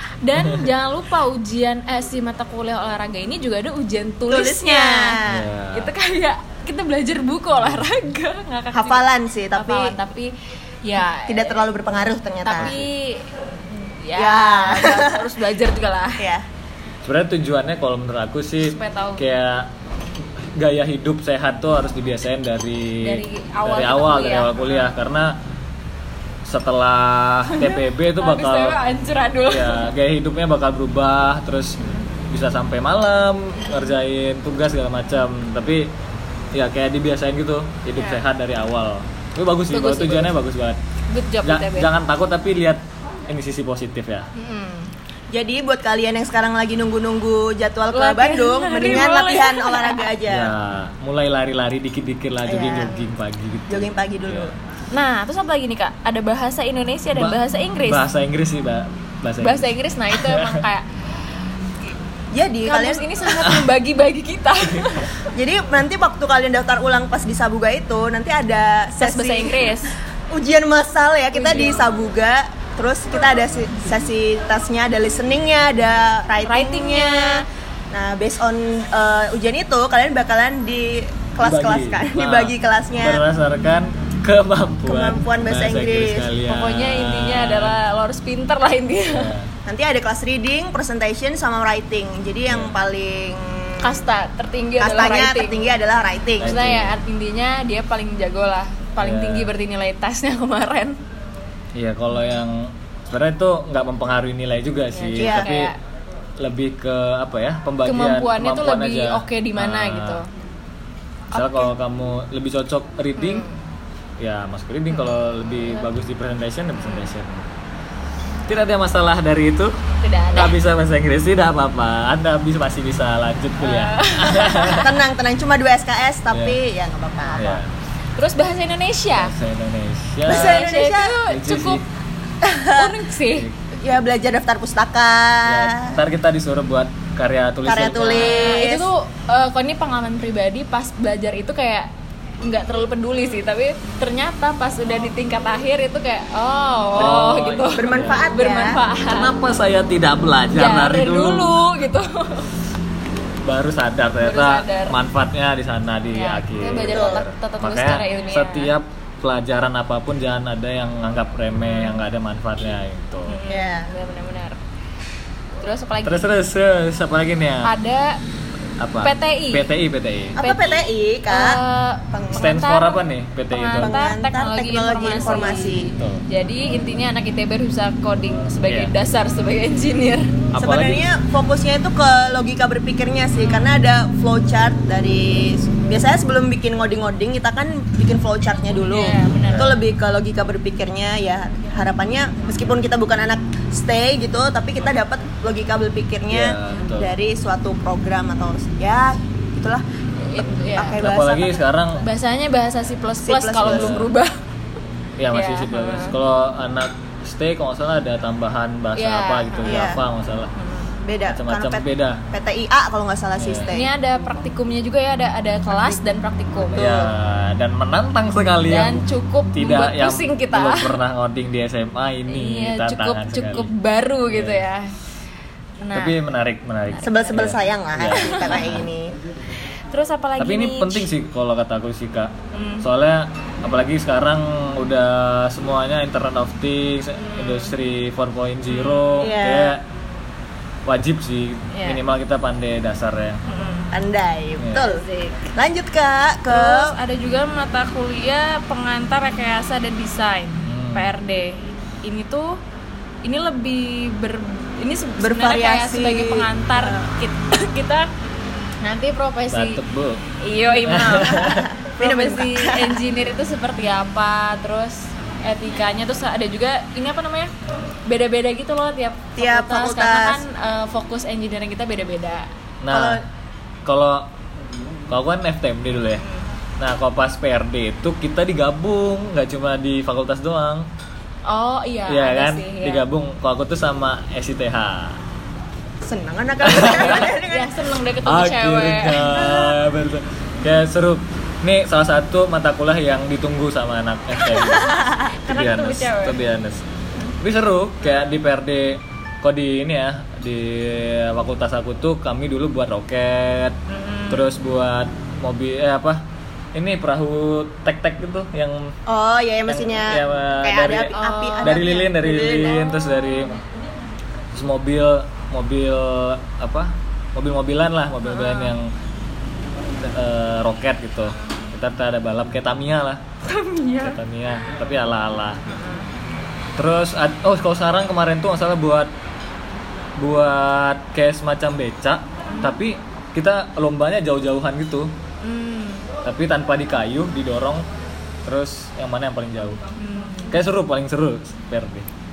dan jangan lupa ujian eh, si mata kuliah olahraga ini juga ada ujian tulisnya. Tulisnya. Iya. nah, Itu kayak kita belajar buku olahraga ngakak sih. Hafalan sih, tapi Hafalan, tapi ya tidak terlalu berpengaruh ternyata. tapi ya, Ya. harus belajar juga lah. ya. Sebenarnya tujuannya kalau menurut aku sih Supaya tahu. kayak gaya hidup sehat tuh harus dibiasain dari Dari awal dari kita awal, kuliah. dari awal kuliah karena setelah TPB itu Habis bakal cewek hancur aduh. ya gaya hidupnya bakal berubah terus bisa sampai malam ngerjain tugas segala macam tapi ya kayak dibiasain gitu hidup Ya. sehat dari awal itu bagus sih kalau Bagus sih, tujuannya bagus, banget Good job Ja- ya. ITB. jangan takut tapi lihat ini sisi positif ya Mm-mm. Jadi buat kalian yang sekarang lagi nunggu-nunggu jadwal ke Latihan Bandung, lari mendingan boleh. Iya. latihan olahraga aja. ya mulai lari-lari dikit-dikit lah Iya. jogging jogging pagi gitu Jogging pagi dulu. Iya. Nah, terus apa lagi nih Kak? Ada bahasa Indonesia dan Ba- bahasa Inggris. bahasa Inggris sih Mbak. bahasa Inggris, bahasa Inggris nah itu emang kayak Jadi kampus Iya, kalian Iya ini sangat membagi-bagi kita jadi nanti waktu kalian daftar ulang pas di Sabuga itu nanti ada tes sesi bahasa Inggris ujian massal ya kita di Ujian. Sabuga terus kita ada se- sesi tesnya ada listeningnya ada writingnya nah based on uh, ujian itu kalian bakalan di kelas-kelas kan Nah, dibagi kelasnya berdasarkan kemampuan Kemampuan bahasa Inggris. kalian. pokoknya intinya adalah lo harus pinter lah intinya Ya. nanti ada kelas reading presentation sama writing jadi yang paling kasta tertinggi adalah kastanya writing tertinggi adalah writing maksudnya ya art- intinya dia paling jago lah paling Ya. tinggi berarti nilai tesnya kemarin Iya kalau yang sebenarnya itu nggak mempengaruhi nilai juga sih, iya. tapi Kayak- lebih ke apa ya pembagian kemampuannya tuh kemampuan lebih aja. oke di mana Nah, gitu Misalnya kalau kamu lebih cocok reading, Hmm. ya masuk reading. Kalau lebih Iya. bagus di presentation, ya presentation. Tidak ada masalah dari itu. tidak ada Nggak bisa bahasa Inggris tidak apa-apa. Anda bisa masih bisa lanjut kuliah. Eh, tenang tenang cuma dua SKS tapi ya nggak apa-apa Ya, terus bahasa Indonesia Bahasa Indonesia. Bahasa Indonesia itu lucu cukup sih. unik sih ya belajar daftar pustaka Ya, ntar kita disuruh buat karya tulis. Karya dari- tulis. Nah, itu tuh eh, kalau ini pengalaman pribadi pas belajar itu kayak nggak terlalu peduli sih tapi ternyata pas udah di tingkat akhir itu kayak oh, oh, Oh, gitu bermanfaat ya. bermanfaat Iya, Kenapa saya tidak belajar dari dari dulu? gitu Baru sadar ternyata sadar. manfaatnya di sana di Ya, akhir. kita belajar otak- tata tulis Makanya secara ilmiah. setiap pelajaran apapun jangan ada yang nganggap Hmm. remeh yang nggak ada manfaatnya gitu. Iya. Bener, benar-benar terus apa lagi Terus terus, terus apa lagi nih ya? ada Apa? PTI. PTI PTI. apa PTI kak eh, Peng- Stand pengantar- for apa nih PTI itu? pengantar Pengantar teknologi, teknologi informasi. informasi. Betul. Jadi intinya anak ITB harus bisa coding sebagai Iya. dasar sebagai engineer. Apalagi Sebenarnya fokusnya itu ke logika berpikirnya sih, karena ada flowchart dari biasanya sebelum bikin ngoding-ngoding kita kan bikin flowchartnya dulu. Iya, benar. itu lebih ke logika berpikirnya ya harapannya meskipun kita bukan anak stay gitu, tapi kita dapat logika berpikirnya Iya, betul. dari suatu program atau ya itulah. Itu, ya. Pakai bahasa apalagi apa? sekarang Bahasanya bahasa C++, C++. kalau belum berubah. ya masih Ya, sih bagus. heeh. Kalau anak stay kalau nggak salah ada tambahan bahasa Ya, apa gitu, iya. apa nggak salah. beda Macam-macam Karena P- beda. PTIA kalau nggak salah sih Iya. Stay. Ini ada praktikumnya juga ya, ada ada kelas dan praktikum. Ya, dan menantang sekali Dan yang cukup tidak membuat yang pusing kita. belum pernah ngoding di SMA ini Iya, cukup tantangan cukup sekali. baru gitu Iya. ya. Nah, Tapi menarik, menarik. sebel-sebel Iya. sayang lah Iya. kita kayak ini terus apa lagi Tapi ini nih? Hmm. penting sih kalau kata aku sih kak. Soalnya apalagi sekarang udah semuanya Internet of Things, industri 4.0, Iya. kayak wajib sih Iya. minimal kita pandai dasarnya. Iya. andai betul Asik. lanjut kak ke Terus ada juga mata kuliah pengantar rekayasa dan desain Hmm. PRD. Ini tuh ini lebih ber ini se- sebenarnya kayak Bervariasi. Nah. sebagai pengantar kita, kita nanti profesi Batuk bu. iyo imam Minum, minum, profesi engineer itu seperti apa terus etikanya terus ada juga ini apa namanya beda-beda gitu loh tiap Tiap karena fakultas. kan eh, fokus engineering kita beda-beda Nah, kalau kalau kan FTMD dulu ya. Nah, kalau pas PRD itu kita digabung, nggak cuma di fakultas doang. oh iya Iya ada kan? sih, iya. Digabung. Kalau aku tuh sama SITH. senang Iya. kan kak ya seneng deh ketemu cewek betul. Ya seru. Ini salah satu mata kuliah yang ditunggu sama anak FTMD. Karena ketemu cewek. Tobianes. Tapi seru kayak di PRD kok di ini ya di fakultas aku tuh kami dulu buat roket, Hmm. terus buat mobil eh apa? Ini perahu tek-tek gitu yang oh iya ya mestinya Yang- iya, kayak dari- ada api, oh. api ada ya. dari api- lilin dari lilin terus dari terus mobil mobil apa mobil-mobilan lah mobil-mobilan Ah. yang eh, roket gitu kita tuh ada balap kayak Tamiya lah Tamiya. Kayak Tamiya tapi ala-ala terus ad- oh kalau sekarang kemarin tuh masalah buat buat kayak semacam becak tapi kita lombanya jauh-jauhan gitu Hmm, tapi tanpa dikayu didorong terus yang mana yang paling jauh kayak seru paling seru PRD